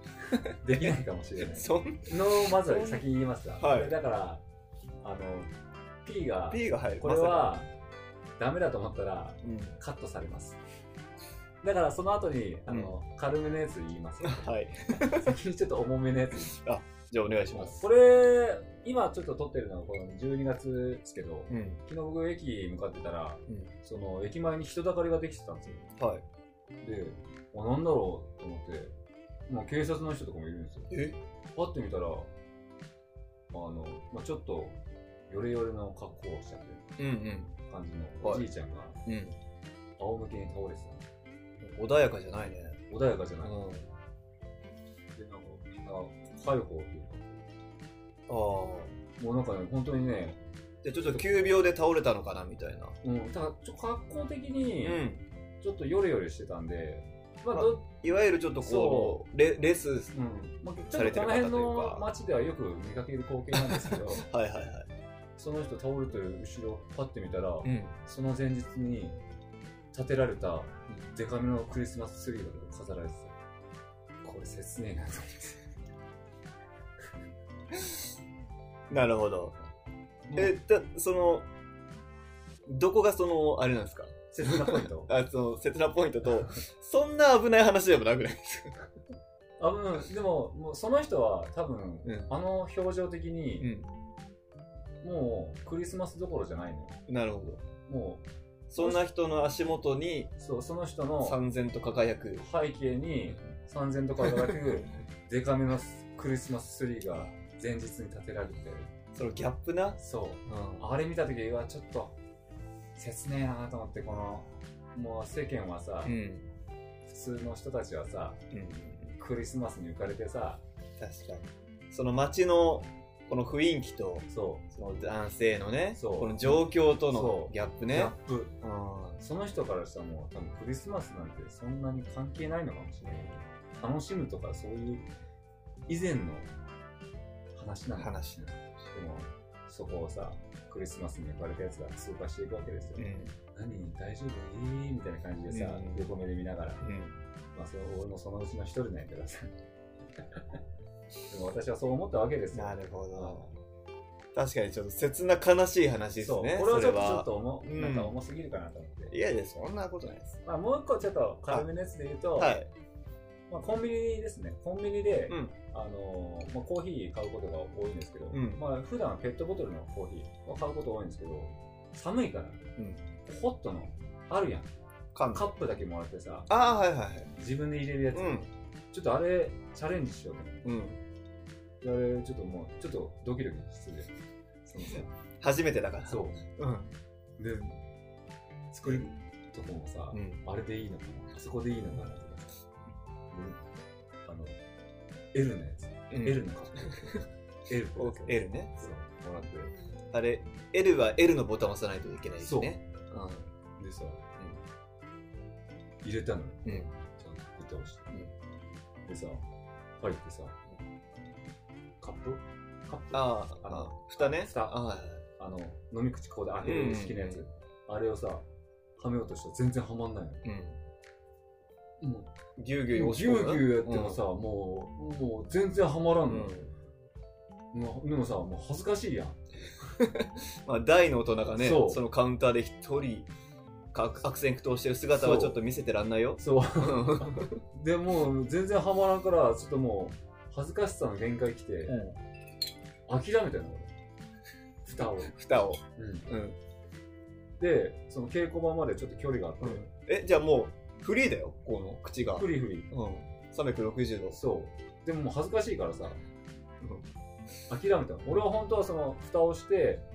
できないかもしれな い、そんのまずは先に言いますわ、はいこれだからあの P が P が入るこれはダメだと思ったらまさカットされますだからその後にあの、軽めのやつ言いますかうん はい先にちょっと重めのやつ言いじゃあお願いしまますすこれ今ちょっと撮ってるのはこの12月ですけどうん昨日僕駅向かってたら、うんその駅前に人だかりができてたんですよはいで、あ、なんだろうと思って、まあ、警察の人とかもいるんですよ。えパッて見たら、あの、まあ、ちょっと、ヨレヨレの格好をしたというんうんう感じのはいおじいちゃんが、うん、仰向けに倒れて穏やかじゃないね。たの。穏やかじゃうない。あで、なんか、みんな、解放っていうあ。か、もうなんかね、本当にね、じゃあちょっと急病で倒れたのかなみたいな。うん、ただ、ちょ格好的うに、ん。ちょっとヨレヨレしてたんで、まあ、ど、いわゆるちょっとこう、レレス。うん、まあ、ちさょっれとてこるの方という辺か の街ではよく見かける光景なんですけど、はいはいはい。その人倒れてる後ろパッて見たら、うん。その前日に建てられたデカめのクリスマスツリーが飾られてたこれ切ねえなと思ってなるほど。え、だ、その、どこがその、あれなんですか切なポイントあ、その、切なポイント と、そんな危ない話でもなくないですかあうんでももうその人は多分、うんあの表情的うに、ん。もうクリスマスどころじゃないのよなるほど。もそんな人の足元に、うそうその人の三千と輝く。背景に三千とかがくデカめのクリスマスツリーが前日に建てられてそのギャップな。そううんあれ見た時はちょっと切ねえなと思ってこのもう世間はさ、うん。普通の人たちはさうん。クリスマスに浮かれてさ確かに。その街の、この雰囲気と、そその男性のね、そうこの状況とのそうギャップうギねャッ。プうんその人からしたらもう多分クリスマスなんてそんなに関係ないのかもしれない楽しむとかそういう以前の話なので話。もそこをさクリスマスに浮かれたやつが通過していくわけですよ、うん。何大丈夫いいみたいな感じでさ、うん横目で見ながらうん。まあ、その俺もそのうちの一人なんやけどさ。 でも私はそう思ったわけですよ。なるほど。確かにちょっと切な悲しい話ですそう、ね。俺はちょっそれとちょっと重、うんなんか重すぎるかなと思って。いやいや、そんなことないです。まあ、もう一個ちょっと軽めのやつで言うと、はい。まあ、コンビニですね。コンビニで、うんあのーまあ、コーヒー買うことが多いんですけど、うんまあ、普段ペットボトルのコーヒーを買うこと多いんですけど、寒いから、んホットの、あるやん。缶カップだけもらってさ、ああ、はいはいはい。自分で入れるやつ。うん。ちょっとあれ、チャレンジしようと思ってうん。であれ、ちょっともう、ちょっとドキドキする。そのさ初めてだから。。そううん。う。で、作るとこもさ、うん。あれでいいのかなあそこでいいのかなとかさ。であの、L のやつ。L の カップ。L お L ね。そう、もらって。あれ、L は L のボタンを押さないといけないですね。でさ、入れたのよ。うん。うん。ちゃんと入れてほしい。でさ、入ってさ、カップカップああ、あの蓋ね。蓋ああ、あの、飲み口ここで開けうんる好きなやつ。あれをさ、はめようとしたら全然はまんないのよ。うん。もうぎゅうぎぎゅゅうう押ぎし込むゅうやってもさ、、もう、もう全然はまらうんん。うのん。もうでもさ、もう恥ずかしいやん。まあ、大の大人がね、そうそのカウンターで一人、か悪戦苦闘してる姿はそうちょっと見せてらんないよ。 そう。うんでもう全然はまらんから、ちょっともう、恥ずかしさの限界来て、諦めたの俺。蓋を。蓋を。うん。で、その稽古場までちょっと距離があって、え、じゃあもう、フリーだよ、この口が。フリフリ。うん。360度。そう。でももう恥ずかしいからさ、うん諦めたの。俺は本当はその、蓋をして、